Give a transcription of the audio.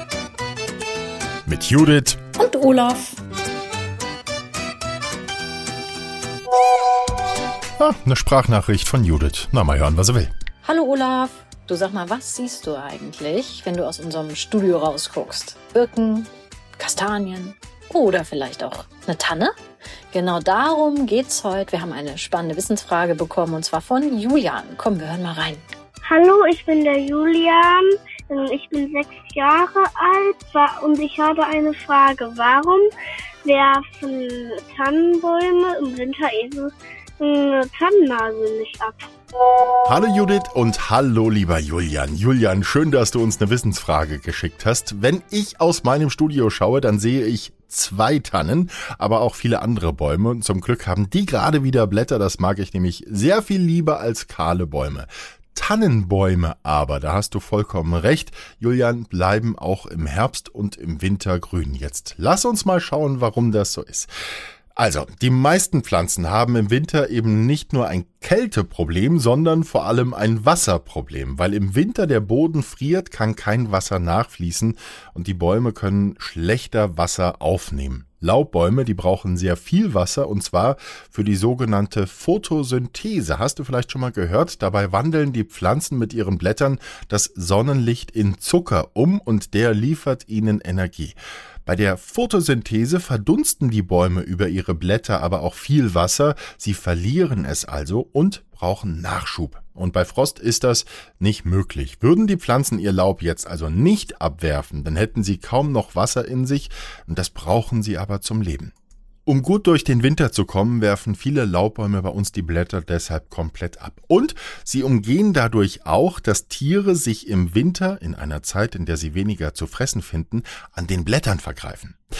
Mit Judith und Olaf. Ah, eine Sprachnachricht von Judith. Na, mal hören, was er will. Hallo Olaf. Du sag mal, was siehst du eigentlich, wenn du aus unserem Studio rausguckst? Birken, Kastanien oder vielleicht auch eine Tanne? Genau darum geht's heute. Wir haben eine spannende Wissensfrage bekommen und zwar von Julian. Komm, wir hören mal rein. Hallo, ich bin der Julian. Ich bin sechs Jahre alt und ich habe eine Frage. Warum werfen Tannenbäume im Winter eben eine Tannennase nicht ab? Hallo Judith und hallo lieber Julian. Julian, schön, dass du uns eine Wissensfrage geschickt hast. Wenn ich aus meinem Studio schaue, dann sehe ich zwei Tannen, aber auch viele andere Bäume. Und zum Glück haben die gerade wieder Blätter. Das mag ich nämlich sehr viel lieber als kahle Bäume. Tannenbäume aber, da hast du vollkommen recht, Julian, bleiben auch im Herbst und im Winter grün. Jetzt lass uns mal schauen, warum das so ist. Also, die meisten Pflanzen haben im Winter eben nicht nur ein Kälteproblem, sondern vor allem ein Wasserproblem. Weil im Winter der Boden friert, kann kein Wasser nachfließen und die Bäume können schlechter Wasser aufnehmen. Laubbäume, die brauchen sehr viel Wasser und zwar für die sogenannte Photosynthese. Hast du vielleicht schon mal gehört? Dabei wandeln die Pflanzen mit ihren Blättern das Sonnenlicht in Zucker um und der liefert ihnen Energie. Bei der Photosynthese verdunsten die Bäume über ihre Blätter aber auch viel Wasser, sie verlieren es also und brauchen Nachschub. Und bei Frost ist das nicht möglich. Würden die Pflanzen ihr Laub jetzt also nicht abwerfen, dann hätten sie kaum noch Wasser in sich, und das brauchen sie aber zum Leben. Um gut durch den Winter zu kommen, werfen viele Laubbäume bei uns die Blätter deshalb komplett ab. Und sie umgehen dadurch auch, dass Tiere sich im Winter, in einer Zeit, in der sie weniger zu fressen finden, an den Blättern vergreifen.